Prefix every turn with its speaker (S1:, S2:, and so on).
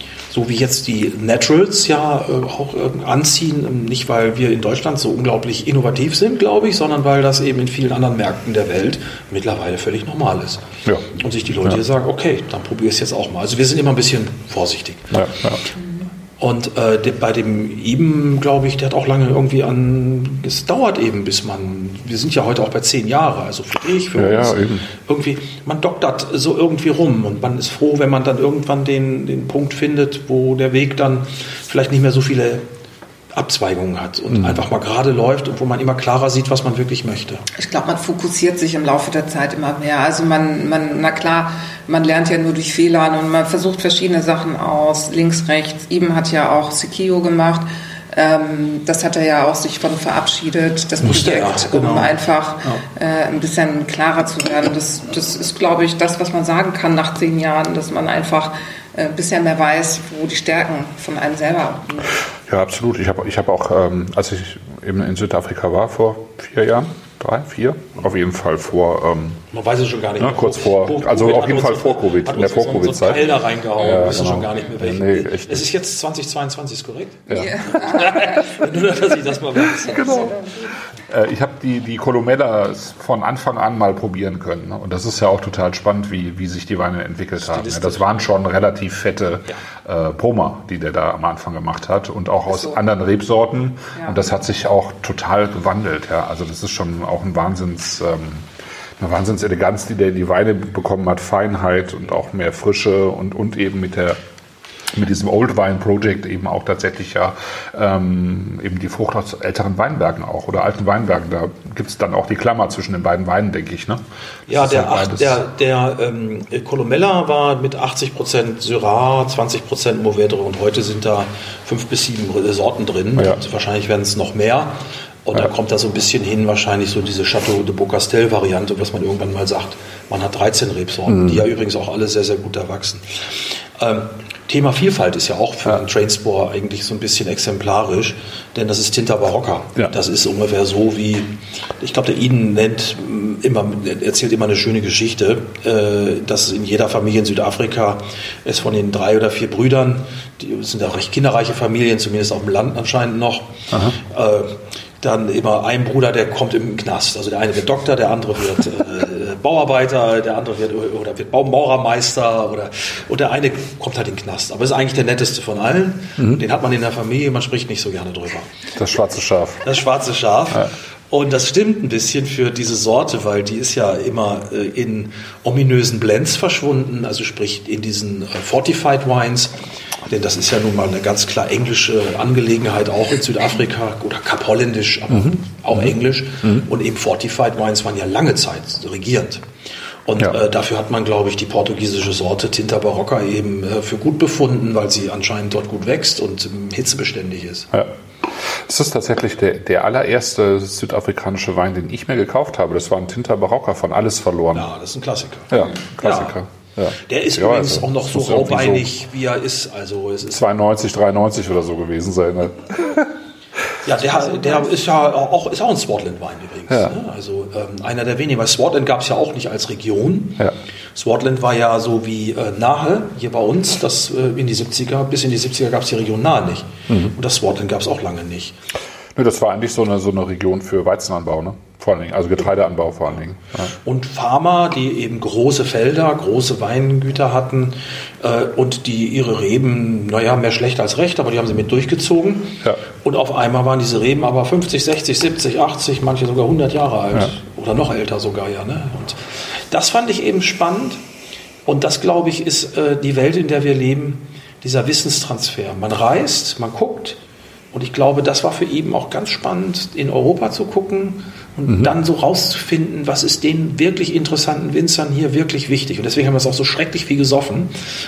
S1: So wie jetzt die Naturals ja äh, auch äh, anziehen, ähm, nicht weil wir in Deutschland so unglaublich innovativ sind, glaube ich, sondern weil das eben in vielen anderen Märkten der Welt mittlerweile völlig normal ist. Ja. Und sich die Leute ja. hier sagen, okay, dann probiere ich es jetzt auch mal. Also wir sind immer ein bisschen vorsichtig. Ja, ja. Und äh, bei dem eben, glaube ich, der hat auch lange irgendwie an, es dauert eben, bis man, wir sind ja heute auch bei zehn Jahre, also für dich, für ja, uns, ja, irgendwie, man doktert so irgendwie rum und man ist froh, wenn man dann irgendwann den, den Punkt findet, wo der Weg dann vielleicht nicht mehr so viele Abzweigungen hat und mhm. einfach mal gerade läuft und wo man immer klarer sieht, was man wirklich möchte.
S2: Ich glaube, man fokussiert sich im Laufe der Zeit immer mehr. Also man, man, na klar, man lernt ja nur durch Fehler und man versucht verschiedene Sachen aus, links, rechts. Eben hat ja auch Sikio gemacht. Ähm, das hat er ja auch sich von verabschiedet, das Musste Projekt, er, genau. um einfach ja. äh, ein bisschen klarer zu werden. Das, das ist, glaube ich, das, was man sagen kann nach zehn Jahren, dass man einfach ein äh, bisschen mehr weiß, wo die Stärken von einem selber liegen.
S3: Ja, absolut. Ich habe ich hab auch, ähm, als ich eben in Südafrika war vor vier Jahren, drei, vier, auf jeden Fall vor.
S1: Ähm, Man weiß es schon gar nicht
S3: ne, mehr. kurz vor, vor also auf jeden Fall vor Covid,
S1: in der Vor-Covid-Zeit. So, so da reingehauen, ja, wissen genau. schon gar nicht mehr welchen. Nee, echt es ist jetzt 2022, ist korrekt? Ja. ja.
S3: Nur, dass ich das mal weiß. Genau. Äh, ich habe die, die Columella von Anfang an mal probieren können. Und das ist ja auch total spannend, wie, wie sich die Weine entwickelt haben. Ja, das waren schon relativ fette ja. äh, Poma, die der da am Anfang gemacht hat. Und auch aus so. anderen Rebsorten. Ja. Und das hat sich auch total gewandelt. Ja. Also das ist schon auch ein Wahnsinns... Ähm, eine Wahnsinnseleganz, die der in die Weine bekommen hat, Feinheit und auch mehr Frische und, und eben mit der mit diesem Old Wine Project eben auch tatsächlich ja ähm, eben die Frucht aus älteren Weinbergen auch oder alten Weinbergen. Da gibt es dann auch die Klammer zwischen den beiden Weinen, denke ich. Ne?
S1: Ja, der, halt der, der ähm, Colomella war mit 80 Prozent Syrah, 20 Prozent Mourvedre und heute sind da fünf bis sieben Sorten drin. Ja. wahrscheinlich werden es noch mehr. Und ja. da kommt da so ein bisschen hin, wahrscheinlich so diese Chateau de Beaucastel-Variante, was man irgendwann mal sagt. Man hat 13 Rebsorten, mhm. die ja übrigens auch alle sehr, sehr gut erwachsen. Ähm, Thema Vielfalt ist ja auch für ja. den Trainspore eigentlich so ein bisschen exemplarisch, denn das ist Tinta Barocca. Ja. Das ist ungefähr so wie, ich glaube, der Eden nennt immer, erzählt immer eine schöne Geschichte, äh, dass in jeder Familie in Südafrika es von den drei oder vier Brüdern, die sind ja recht kinderreiche Familien, zumindest auf dem Land anscheinend noch, Aha. Äh, dann immer ein Bruder, der kommt im Knast. Also der eine wird Doktor, der andere wird äh, Bauarbeiter, der andere wird oder wird Baumaurermeister oder und der eine kommt halt in den Knast. Aber ist eigentlich der netteste von allen. Mhm. Den hat man in der Familie, man spricht nicht so gerne drüber.
S3: Das schwarze Schaf.
S1: Das schwarze Schaf. Ja. Und das stimmt ein bisschen für diese Sorte, weil die ist ja immer äh, in ominösen Blends verschwunden, also sprich in diesen äh, Fortified Wines denn das ist ja nun mal eine ganz klar englische Angelegenheit, auch in Südafrika oder kapholländisch, aber mhm. auch englisch. Mhm. Und eben Fortified Wines waren ja lange Zeit regierend. Und ja. äh, dafür hat man, glaube ich, die portugiesische Sorte Tinta Barocca eben äh, für gut befunden, weil sie anscheinend dort gut wächst und ähm, hitzebeständig ist. Ja.
S3: Das ist tatsächlich der, der allererste südafrikanische Wein, den ich mir gekauft habe. Das war ein Tinta Barocca von Alles verloren.
S1: Ja, das ist ein Klassiker.
S3: Ja, Klassiker. Ja.
S1: Ja. Der ist ja, übrigens also, auch noch so raubeinig, so wie er ist. Also es ist
S3: 92, 93 oder so gewesen sein. Ne?
S1: Ja, der, der ist ja auch, ist auch ein Swartland-Wein übrigens. Ja. Ne? Also ähm, einer der wenigen, weil Swartland gab es ja auch nicht als Region. Ja. Swartland war ja so wie äh, Nahe hier bei uns, das äh, in die 70er, bis in die 70er gab es die Region Nahe nicht. Mhm. Und das Swartland gab es auch lange nicht.
S3: Nö, das war eigentlich so eine, so eine Region für Weizenanbau, ne? Vor allen Dingen, also Getreideanbau vor allen Dingen.
S1: Ja. Und Farmer, die eben große Felder, große Weingüter hatten äh, und die ihre Reben, naja, mehr schlecht als recht, aber die haben sie mit durchgezogen. Ja. Und auf einmal waren diese Reben aber 50, 60, 70, 80, manche sogar 100 Jahre alt ja. oder noch älter sogar, ja. Ne? Und das fand ich eben spannend. Und das, glaube ich, ist äh, die Welt, in der wir leben, dieser Wissenstransfer. Man reist, man guckt. Und ich glaube, das war für ihn auch ganz spannend, in Europa zu gucken und mhm. dann so rauszufinden, was ist den wirklich interessanten Winzern hier wirklich wichtig. Und deswegen haben wir es auch so schrecklich viel gesoffen.